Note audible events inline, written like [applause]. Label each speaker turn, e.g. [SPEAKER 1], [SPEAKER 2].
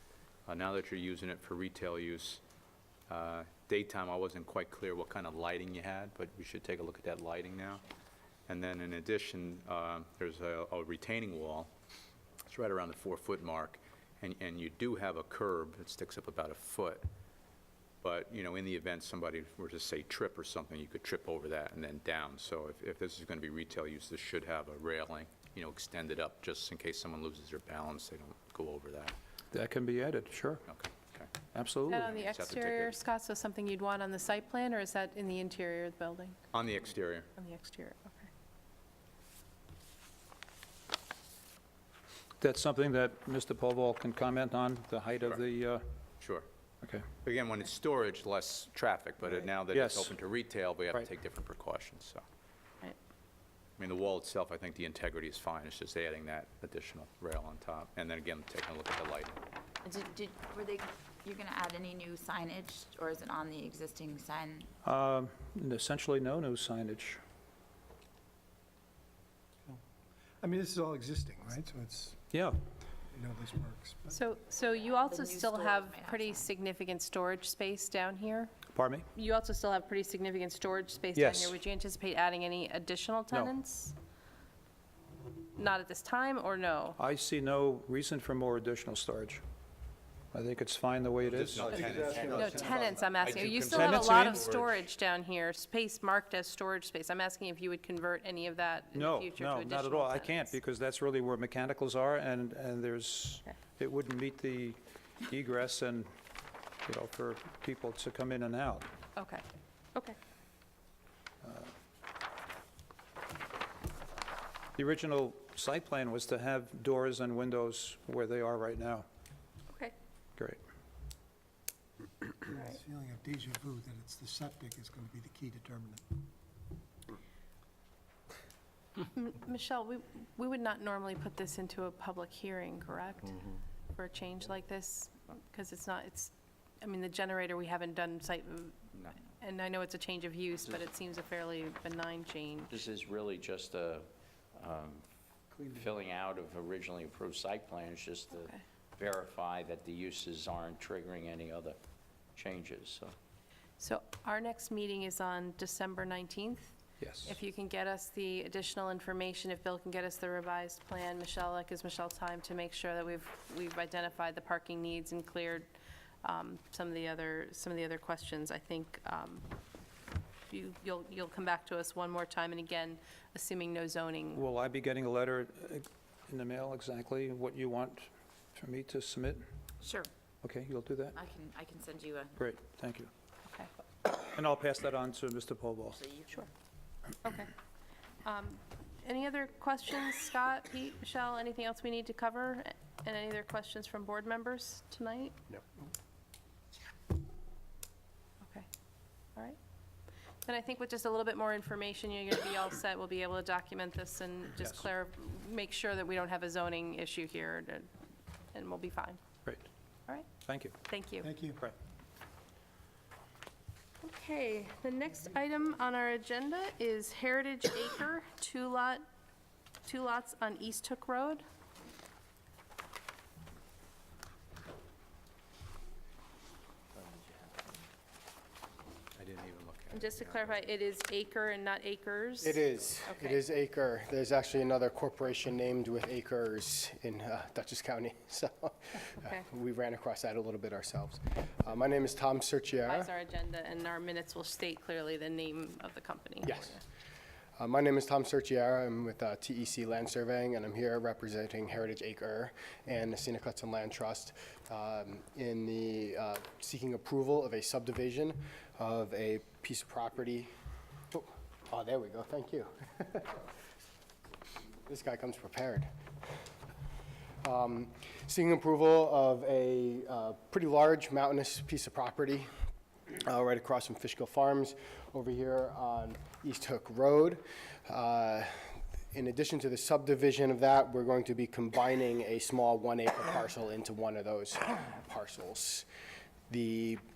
[SPEAKER 1] Uh, Now that you're using it for retail use, uh, daytime, I wasn't quite clear what kind of lighting you had, but we should take a look at that lighting now. And then in addition, uh, there's a a retaining wall, it's right around the four-foot mark, and and you do have a curb that sticks up about a foot. But, you know, in the event somebody were to say trip or something, you could trip over that and then down. So if, if this is going to be retail use, this should have a railing, you know, extended up, just in case someone loses their balance, they don't go over that.
[SPEAKER 2] That can be added, sure,
[SPEAKER 1] Okay, okay.
[SPEAKER 2] absolutely.
[SPEAKER 3] That on the
[SPEAKER 1] Just have to take
[SPEAKER 3] exterior,
[SPEAKER 1] it.
[SPEAKER 3] Scott, so something you'd want on the site plan, or is that in the interior of the building?
[SPEAKER 1] On the exterior,
[SPEAKER 3] On the exterior, okay.
[SPEAKER 2] That's something that Mr. Povall can comment on, the height of
[SPEAKER 1] Correct.
[SPEAKER 2] the, uh,
[SPEAKER 1] sure.
[SPEAKER 2] okay.
[SPEAKER 1] Again, when it's storage, less traffic, but it- now that it's
[SPEAKER 2] Yes.
[SPEAKER 1] open to retail, we have to
[SPEAKER 2] Right.
[SPEAKER 1] take different precautions, so. I
[SPEAKER 3] Right.
[SPEAKER 1] mean, the wall itself, I think the integrity is fine, it's just adding that additional rail on top. And then again, taking a look at the lighting.
[SPEAKER 4] Did, did, were they, you're gonna add any new signage, or is it on the existing sign?
[SPEAKER 2] Um, and Essentially, no new signage.
[SPEAKER 5] I mean, this is all existing, right? So it's,
[SPEAKER 2] Yeah,
[SPEAKER 5] you know, this works. but-
[SPEAKER 3] So, so you also
[SPEAKER 4] new
[SPEAKER 3] still
[SPEAKER 4] storage
[SPEAKER 3] have
[SPEAKER 4] might have
[SPEAKER 3] pretty
[SPEAKER 4] some.
[SPEAKER 3] significant storage space down here?
[SPEAKER 2] pardon me?
[SPEAKER 3] You also still have pretty significant storage space down
[SPEAKER 2] Yes.
[SPEAKER 3] here. Would you anticipate adding any additional tenants? Not at this time, or no?
[SPEAKER 2] I see no reason for more additional storage. I think it's fine the way it is.
[SPEAKER 1] No tenants.
[SPEAKER 3] No tenants, I'm asking.
[SPEAKER 1] do
[SPEAKER 3] You still have a
[SPEAKER 2] Tenants
[SPEAKER 3] lot
[SPEAKER 2] in?
[SPEAKER 3] of storage down here, space marked as storage space. I'm asking if you would convert any of that in the
[SPEAKER 2] No,
[SPEAKER 3] future to
[SPEAKER 2] no,
[SPEAKER 3] additional
[SPEAKER 2] not at all. I can't,
[SPEAKER 3] tenants.
[SPEAKER 2] because that's really where mechanicals are, and, and there's, it wouldn't meet the egress and, you know, for people to come in and out.
[SPEAKER 3] Okay, okay.
[SPEAKER 2] The original site plan was to have doors and windows where they are right now.
[SPEAKER 3] Okay.
[SPEAKER 2] Great.
[SPEAKER 5] This feeling of deja vu that it's the septic is going to be the key determinant.
[SPEAKER 3] Michelle, we, we would not normally put this into a public hearing, correct? For a change like this? Because it's not, it's, I mean, the generator, we haven't done site,
[SPEAKER 1] No.
[SPEAKER 3] and I know it's a change of use, but it seems a fairly benign change.
[SPEAKER 6] This is really just a um, filling out of originally approved site plans, just to
[SPEAKER 3] Okay.
[SPEAKER 6] verify that the uses aren't triggering any other changes, so.
[SPEAKER 3] So our next meeting is on December 19th.
[SPEAKER 2] Yes.
[SPEAKER 3] If you can get us the additional information, if Bill can get us the revised plan, Michelle, that gives Michelle time to make sure that we've, we've identified the parking needs and cleared um, some of the other, some of the other questions. I think um, you, you'll, you'll come back to us one more time, and again, assuming no zoning.
[SPEAKER 2] Will I be getting a letter uh, in the mail exactly what you want for me to submit?
[SPEAKER 4] Sure,
[SPEAKER 2] Okay, you'll do that?
[SPEAKER 4] I can, I can send you a,
[SPEAKER 2] Great, thank you.
[SPEAKER 3] Okay.
[SPEAKER 2] And I'll pass that on to Mr. Povall.
[SPEAKER 4] so you. Sure.
[SPEAKER 3] Okay. Um, Any other questions, Scott, Pete, Michelle, anything else we need to cover? And any other questions from board members tonight? No. Okay, all right. Then I think with just a little bit more information, you're going to be all set. We'll be able to document this and just
[SPEAKER 2] Yes.
[SPEAKER 3] clear, make sure that we don't have a zoning issue here, and- and we'll be fine.
[SPEAKER 2] Great,
[SPEAKER 3] All right,
[SPEAKER 2] thank you.
[SPEAKER 3] thank you.
[SPEAKER 5] Thank you.
[SPEAKER 2] Right.
[SPEAKER 3] Okay, the next item on our agenda is Heritage Acre, two lot, two lots on East Hook Road.
[SPEAKER 1] I didn't even look at it.
[SPEAKER 3] And just to clarify, it is acre and not acres?
[SPEAKER 7] It is. It
[SPEAKER 3] Okay.
[SPEAKER 7] is Acre. There's actually another corporation named with acres in uh, Dutchess County, [laughs] so uh,
[SPEAKER 3] Okay.
[SPEAKER 7] we ran across that a little bit ourselves. Uh, My name is Tom Serchiara.
[SPEAKER 3] That's our agenda, and our minutes will state clearly the name of the company.
[SPEAKER 7] Yes. Uh, My name is Tom Serchiara. I'm with uh, TEC Land Surveying, and I'm here representing Heritage Acre and the Sina Clutson Land Trust um, in the uh, seeking approval of a subdivision of a piece of property. Oh, Oh, there we go. Thank you. This guy comes prepared. Um, Seeking approval of a uh, pretty large mountainous piece of property uh, right across from Fishkill Farms over here on East Hook Road. Uh, In addition to the subdivision of that, we're going to be combining a small one-acre parcel into one of those parcels. The